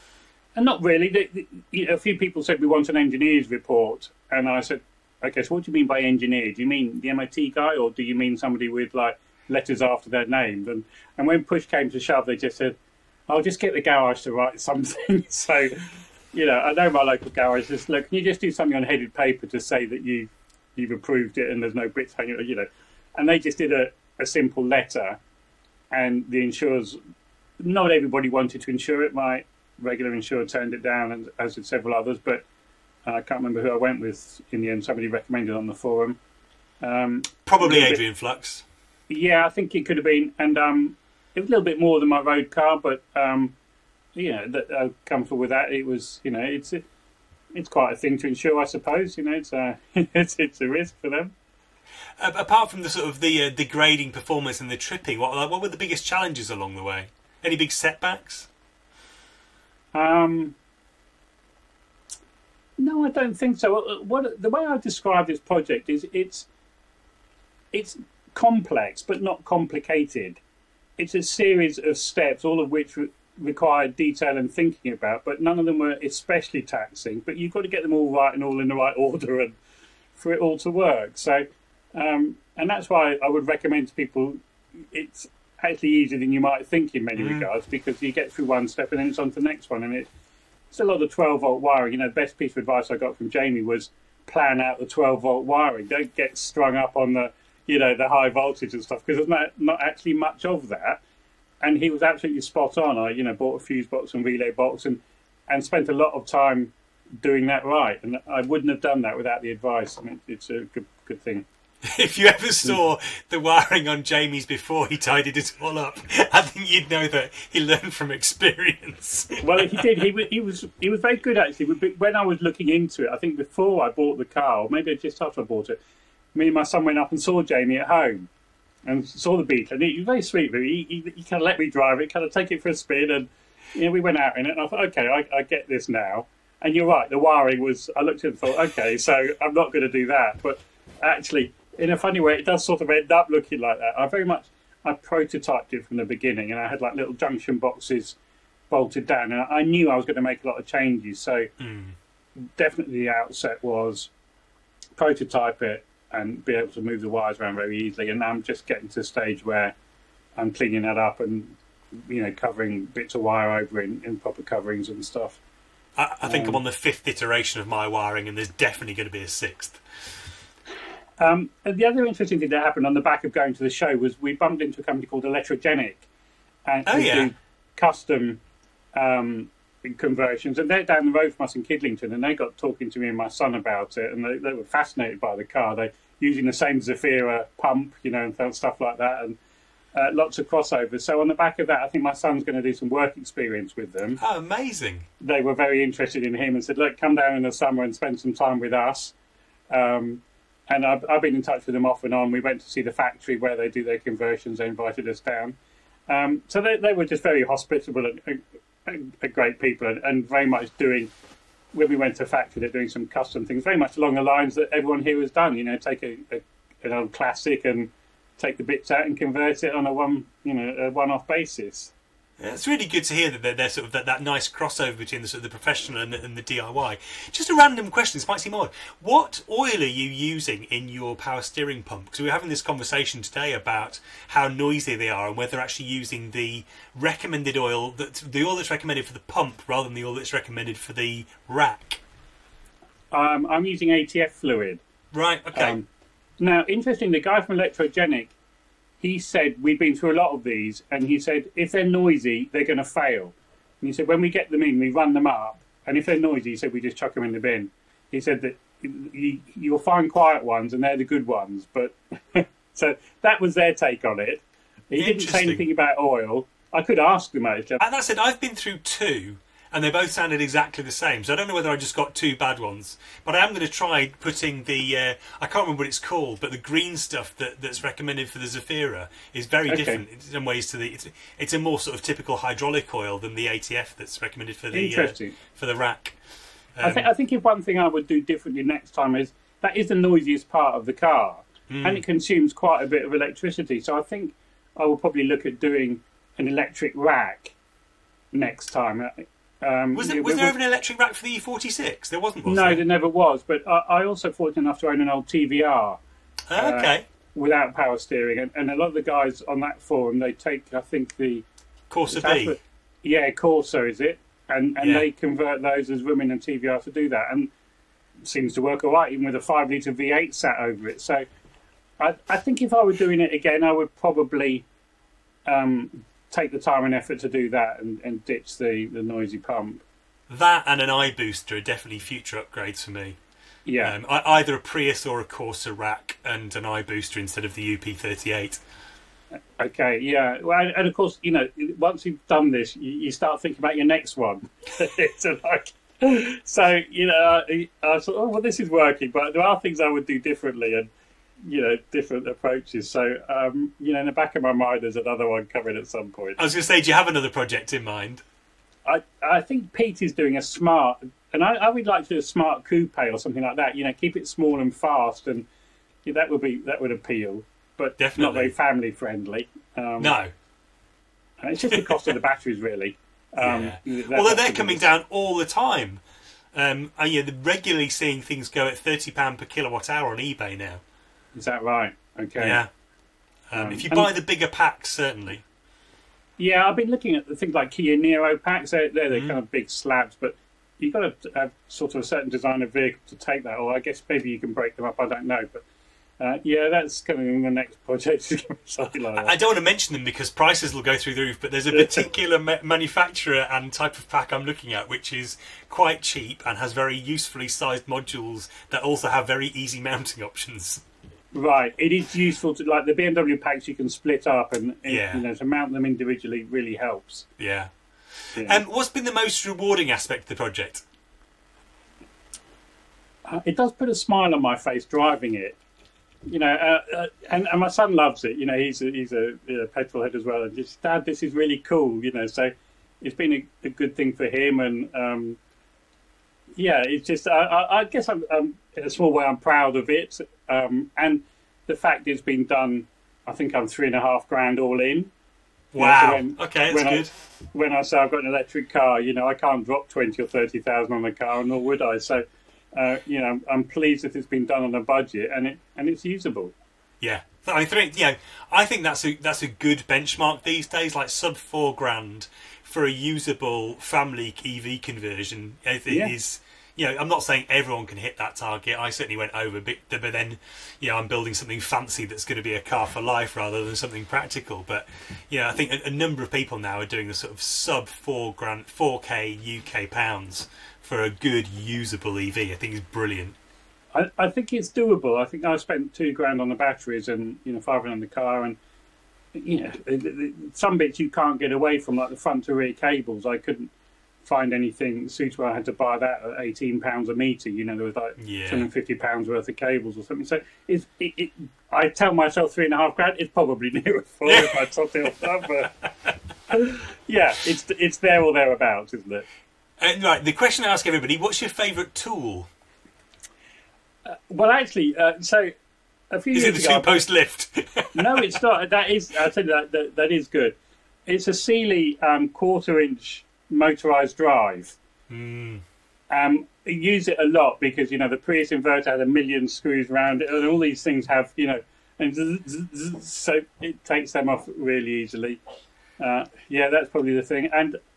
And not really. The, the, you know, a few people said we want an engineer's report, and I said, okay, so what do you mean by engineer? Do you mean the MOT guy, or do you mean somebody with like letters after their name? And and when push came to shove, they just said, I'll just get the garage to write something. so, you know, I know my local garage. Just look, can you just do something on headed paper to say that you you've approved it and there's no bricks hanging, you know? And they just did a, a simple letter, and the insurers. Not everybody wanted to insure it. My regular insurer turned it down, and as did several others. But uh, I can't remember who I went with in the end. Somebody recommended on the forum. Um, Probably Adrian bit, Flux. Yeah, I think it could have been, and um, it was a little bit more than my road car, but um, yeah, that, uh, comfortable with that. It was, you know, it's it's quite a thing to insure, I suppose. You know, it's a it's, it's a risk for them. Uh, apart from the sort of the uh, degrading performance and the tripping, what what were the biggest challenges along the way? Any big setbacks? Um, no, I don't think so. Uh, what the way I describe this project is it's it's complex but not complicated. It's a series of steps, all of which re- require detail and thinking about, but none of them were especially taxing. But you've got to get them all right and all in the right order, and for it all to work. So, um, and that's why I would recommend to people it's actually easier than you might think in many mm. regards because you get through one step and then it's on to the next one. And it, it's a lot of 12 volt wiring. You know, the best piece of advice I got from Jamie was plan out the 12 volt wiring. Don't get strung up on the you know, the high voltage and stuff because there's not not actually much of that. And he was absolutely spot on. I, you know, bought a fuse box and relay box and and spent a lot of time doing that right. And I wouldn't have done that without the advice. I mean, it's a good good thing. If you ever saw the wiring on Jamie's before he tidied it all up, I think you'd know that he learned from experience. Well, he did. He was he was he was very good actually. But When I was looking into it, I think before I bought the car, or maybe just after I bought it, me and my son went up and saw Jamie at home and saw the Beetle. And he was very sweet. Really, he, he, he kind of let me drive it, kind of take it for a spin, and you know, we went out in it. And I thought, okay, I, I get this now. And you're right, the wiring was. I looked at it and thought, okay, so I'm not going to do that. But actually, in a funny way, it does sort of end up looking like that. I very much I prototyped it from the beginning, and I had like little junction boxes bolted down, and I knew I was going to make a lot of changes. So hmm. definitely the outset was prototype it and be able to move the wires around very easily. And now I'm just getting to the stage where I'm cleaning that up and you know covering bits of wire over in, in proper coverings and stuff. I, I think I'm um, on the fifth iteration of my wiring, and there's definitely going to be a sixth. Um, the other interesting thing that happened on the back of going to the show was we bumped into a company called Electrogenic, and Oh, yeah. do custom um, conversions. And they're down the road from us in Kidlington, and they got talking to me and my son about it, and they, they were fascinated by the car. They using the same Zafira pump, you know, and stuff like that, and uh, lots of crossovers. So on the back of that, I think my son's going to do some work experience with them Oh, amazing! they were very interested in him and said, "Look, come down in the summer and spend some time with us." Um, and I've, I've been in touch with them off and on. We went to see the factory where they do their conversions. They invited us down. Um, so they, they were just very hospitable and, and, and great people, and, and very much doing. When we went to factory, they're doing some custom things, very much along the lines that everyone here has done. You know, take a, a an old classic and take the bits out and convert it on a one, you know, a one-off basis. Yeah, it's really good to hear that they're, they're sort of that, that nice crossover between the sort of the professional and the, and the DIY. Just a random question. This might seem odd. What oil are you using in your power steering pump? Because we were having this conversation today about how noisy they are and whether actually using the recommended oil that the oil that's recommended for the pump rather than the oil that's recommended for the rack. Um, I'm using ATF fluid. Right. Okay. Um, now, interesting, the guy from Electrogenic, he said we've been through a lot of these, and he said if they're noisy, they're going to fail. And he said when we get them in, we run them up, and if they're noisy, he said we just chuck them in the bin. He said that you, you'll find quiet ones, and they're the good ones. But so that was their take on it. He didn't say anything about oil. I could ask them actually. And that said, I've been through two, and they both sounded exactly the same. So I don't know whether I just got two bad ones, but I am going to try putting the uh, I can't remember what it's called, but the green stuff that, that's recommended for the Zafira is very Okay. different in some ways to the. It's, it's a more sort of typical hydraulic oil than the ATF that's recommended for the uh, for the rack. I think I think if one thing I would do differently next time is that is the noisiest part of the car, Hmm. and it consumes quite a bit of electricity. So I think I will probably look at doing an electric rack next time. Um, Was, was there ever an electric rack for the E46? There wasn't. Was no, there? there never was. But I, I also fortunate enough to own an old TVR Ah, okay. without power steering, and, and a lot of the guys on that forum they take I think the Corsa It's B. Yeah, Corsa is it? And and Yeah. they convert those as women and TVR to do that, and it seems to work all right, even with a five liter V8 sat over it. So, I I think if I were doing it again, I would probably um, take the time and effort to do that and, and ditch the, the noisy pump. That and an iBooster are definitely future upgrades for me. Yeah, Um, I, either a Prius or a Corsa rack and an eye booster instead of the UP38. okay, yeah. Well, and, of course, you know, once you've done this, you, you start thinking about your next one. it's like. So you know, I, I thought, oh well, this is working, but there are things I would do differently, and you know, different approaches. So um, you know, in the back of my mind, there's another one coming at some point. I was going to say, do you have another project in mind? I I think Pete is doing a smart, and I, I would like to do a smart coupe or something like that. You know, keep it small and fast, and yeah, that would be that would appeal, but Definitely. not very family friendly. Um, No. it's just the cost of the batteries, really. Um, Yeah. Although they're coming down all the time. Um, and yeah, they're regularly seeing things go at thirty pound per kilowatt hour on eBay now. Is that right? Okay. Yeah. Um, Um, if you buy the bigger packs, certainly. Yeah, I've been looking at the things like Kia Niro packs. They're, they're the Mm. kind of big slabs, but you've got to have sort of a certain design of vehicle to take that. Or I guess maybe you can break them up. I don't know, but Uh, yeah, that's coming in the next project. like. I don't want to mention them because prices will go through the roof, but there's a particular ma- manufacturer and type of pack I'm looking at which is quite cheap and has very usefully sized modules that also have very easy mounting options. Right, it is useful to like the BMW packs you can split up and and, Yeah. you know to mount them individually really helps. Yeah. Yeah. And what's been the most rewarding aspect of the project? Uh, it does put a smile on my face driving it. You know, uh, uh, and, and my son loves it. You know, he's a, he's a, a petrol head as well. And just, Dad, this is really cool. You know, so it's been a, a good thing for him. And um, yeah, it's just, I, I, I guess I'm, I'm, in a small way, I'm proud of it. Um, and the fact it's been done, I think I'm three and a half grand all in. Yeah, so Wow. when- okay, that's when I- good. when I say I've got an electric car, you know, I can't drop twenty or thirty thousand on a car, nor would I. So, uh, you know, I'm pleased that it's been done on a budget and it and it's usable. Yeah, I think you know, I think that's a that's a good benchmark these days. Like sub four grand for a usable family EV conversion. I think Yeah. is you know I'm not saying everyone can hit that target. I certainly went over, but but then you know I'm building something fancy that's going to be a car for life rather than something practical. But you know I think a, a number of people now are doing the sort of sub four grand four k UK pounds for a good usable EV. I think is brilliant. I, I think it's doable. I think I spent two grand on the batteries and you know five grand on the car, and you know some bits you can't get away from, like the front to rear cables. I couldn't find anything suitable. I had to buy that at eighteen pounds a meter. You know there was like Yeah. two hundred fifty pounds worth of cables or something. So it's, it, it, I tell myself three and a half grand. It's probably nearer four if I top it up. But yeah, it's it's there or thereabouts, isn't it? And right, the question I ask everybody: What's your favourite tool? Well, actually, uh, so a few Is it the ago, two post lift? no, it's not. That is, I tell you that, that that is good. It's a Sealey um, quarter inch motorized drive. Hmm. Um, I use it a lot because you know the Prius inverter had a million screws around it, and all these things have you know, and zzz, zzz, zzz, so it takes them off really easily. Uh, yeah, that's probably the thing. And